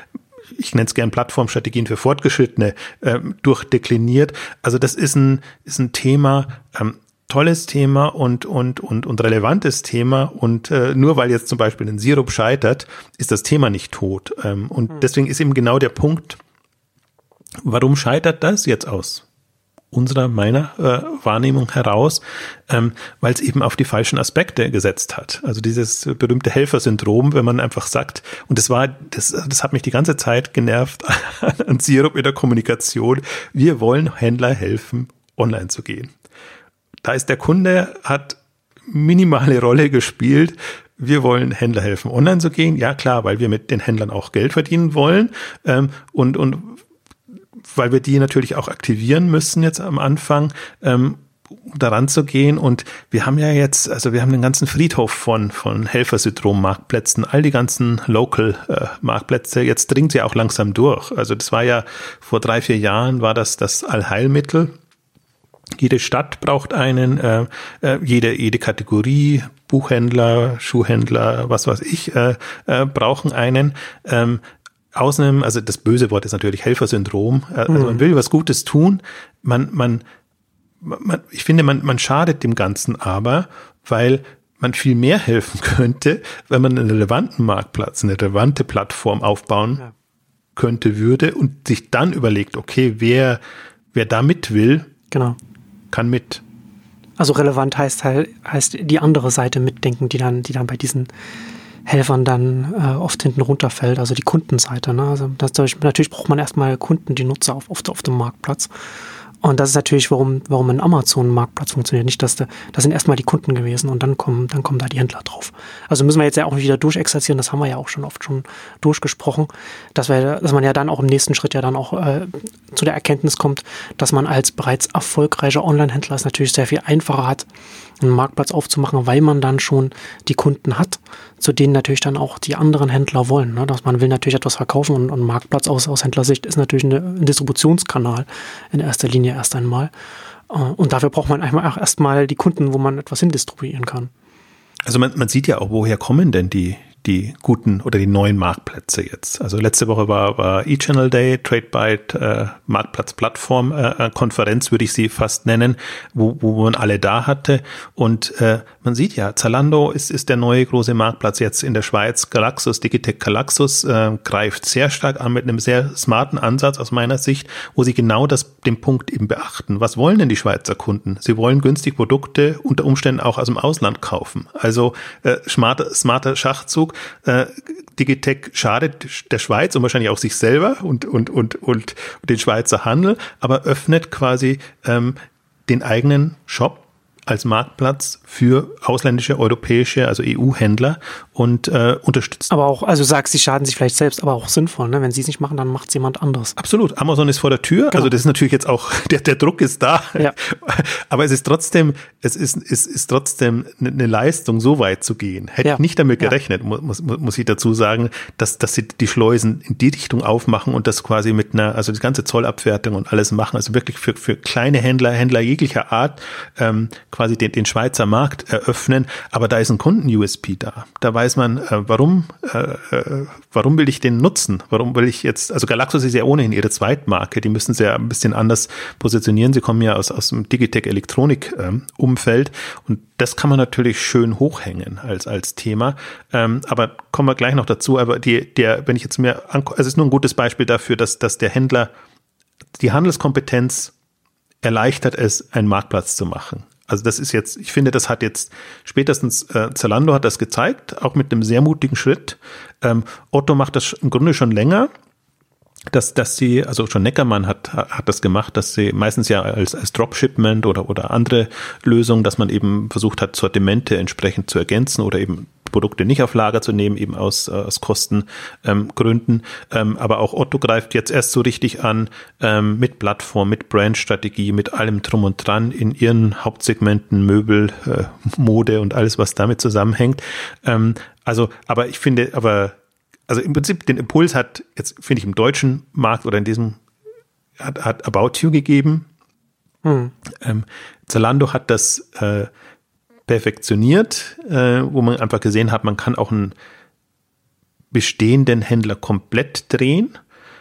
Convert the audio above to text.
ich nenne es gern Plattformstrategien für Fortgeschrittene, äh, durchdekliniert. Also das ist ein, ist ein Thema, ähm, tolles Thema und, und, und, und relevantes Thema. Und äh, nur weil jetzt zum Beispiel ein Sirup scheitert, ist das Thema nicht tot. Ähm, und hm. deswegen ist eben genau der Punkt, Warum scheitert das jetzt aus? unserer, meiner äh, Wahrnehmung heraus, ähm, weil es eben auf die falschen Aspekte gesetzt hat. Also dieses berühmte Helfersyndrom, wenn man einfach sagt, und das war, das, das hat mich die ganze Zeit genervt an Sirup in der Kommunikation, wir wollen Händler helfen, online zu gehen. Da ist der Kunde, hat minimale Rolle gespielt. Wir wollen Händler helfen, online zu gehen. Ja, klar, weil wir mit den Händlern auch Geld verdienen wollen. Ähm, und, und weil wir die natürlich auch aktivieren müssen jetzt am Anfang, ähm, um daran zu gehen. Und wir haben ja jetzt, also wir haben den ganzen Friedhof von, von Helfersyndrom-Marktplätzen, all die ganzen Local-Marktplätze. Jetzt dringt sie auch langsam durch. Also das war ja vor drei, vier Jahren war das das Allheilmittel. Jede Stadt braucht einen, äh, äh, jede, jede Kategorie, Buchhändler, Schuhhändler, was weiß ich, äh, äh, brauchen einen. Ähm, aus einem, also das böse Wort ist natürlich Helfersyndrom. Äh, also mhm. man will was Gutes tun. Man, man, man, ich finde, man, man schadet dem Ganzen aber, weil man viel mehr helfen könnte, wenn man einen relevanten Marktplatz, eine relevante Plattform aufbauen ja. könnte, würde und sich dann überlegt, okay, wer, wer da mit will, genau. kann mit. Also relevant heißt halt, heißt die andere Seite mitdenken, die dann, die dann bei diesen Helfern dann äh, oft hinten runterfällt, also die Kundenseite. Ne? Also das, natürlich braucht man erstmal Kunden, die Nutzer auf, auf, auf dem Marktplatz. Und das ist natürlich, warum, warum ein Amazon-Marktplatz funktioniert. Nicht, dass der, das sind erstmal die Kunden gewesen und dann kommen, dann kommen da die Händler drauf. Also müssen wir jetzt ja auch wieder durchexerzieren, das haben wir ja auch schon oft schon durchgesprochen, dass, wir, dass man ja dann auch im nächsten Schritt ja dann auch äh, zu der Erkenntnis kommt, dass man als bereits erfolgreicher Online-Händler es natürlich sehr viel einfacher hat, einen Marktplatz aufzumachen, weil man dann schon die Kunden hat, zu denen natürlich dann auch die anderen Händler wollen. Ne? Dass man will natürlich etwas verkaufen und, ein Marktplatz aus, aus Händlersicht ist natürlich eine, ein Distributionskanal in erster Linie erst einmal. Äh, und dafür braucht man einmal auch erstmal die Kunden, wo man etwas hindistribuieren kann. Also man, man sieht ja auch, woher kommen denn die, die guten oder die neuen Marktplätze jetzt. Also letzte Woche war, war E-Channel Day, TradeByte, äh, Marktplatzplattform, äh, äh, Konferenz würde ich sie fast nennen, wo, wo man alle da hatte. Und äh, man sieht ja, Zalando ist, ist der neue große Marktplatz jetzt in der Schweiz. Galaxus, Digitech Galaxus äh, greift sehr stark an mit einem sehr smarten Ansatz aus meiner Sicht, wo sie genau das, den Punkt eben beachten. Was wollen denn die Schweizer Kunden? Sie wollen günstig Produkte unter Umständen auch aus dem Ausland kaufen. Also äh, smarter, smarter Schachzug äh, Digitech schadet der Schweiz und wahrscheinlich auch sich selber und, und, und, und den Schweizer Handel, aber öffnet quasi ähm, den eigenen Shop als Marktplatz für ausländische, europäische, also EU-Händler und äh, unterstützt. Aber auch, also sagst, sie schaden sich vielleicht selbst, aber auch sinnvoll, ne? Wenn sie es nicht machen, dann macht es jemand anderes. Absolut. Amazon ist vor der Tür. Genau. Also das ist natürlich jetzt auch, der, der Druck ist da. Ja. Aber es ist trotzdem, es ist, es ist trotzdem eine Leistung, so weit zu gehen. Hätte ja. ich nicht damit gerechnet, ja. muss, muss ich dazu sagen, dass, dass sie die Schleusen in die Richtung aufmachen und das quasi mit einer, also die ganze Zollabwertung und alles machen. Also wirklich für, für kleine Händler, Händler jeglicher Art, ähm, quasi den, den Schweizer Markt eröffnen. Aber da ist ein Kunden-USP da. Da weiß man, äh, warum, äh, äh, warum will ich den nutzen? Warum will ich jetzt, also Galaxus ist ja ohnehin ihre Zweitmarke, die müssen sie ja ein bisschen anders positionieren. Sie kommen ja aus, aus dem Digitech Elektronik ähm, und das kann man natürlich schön hochhängen als, als Thema. Ähm, aber kommen wir gleich noch dazu. Aber die, der, wenn ich jetzt mir angucke, also es ist nur ein gutes Beispiel dafür, dass, dass der Händler die Handelskompetenz erleichtert es, einen Marktplatz zu machen. Also das ist jetzt, ich finde, das hat jetzt spätestens äh, Zalando hat das gezeigt, auch mit einem sehr mutigen Schritt. Ähm, Otto macht das im Grunde schon länger, dass, dass sie, also schon Neckermann hat, hat das gemacht, dass sie meistens ja als, als Dropshipment oder, oder andere Lösungen, dass man eben versucht hat, Sortimente entsprechend zu ergänzen oder eben Produkte nicht auf Lager zu nehmen, eben aus, äh, aus Kostengründen. Ähm, ähm, aber auch Otto greift jetzt erst so richtig an ähm, mit Plattform, mit Brandstrategie, mit allem drum und dran in ihren Hauptsegmenten Möbel, äh, Mode und alles, was damit zusammenhängt. Also, aber ich finde, aber also im Prinzip den Impuls hat jetzt, finde ich, im deutschen Markt oder in diesem hat, hat About You gegeben. Hm. Ähm, Zalando hat das äh, perfektioniert, äh, wo man einfach gesehen hat, man kann auch einen bestehenden Händler komplett drehen,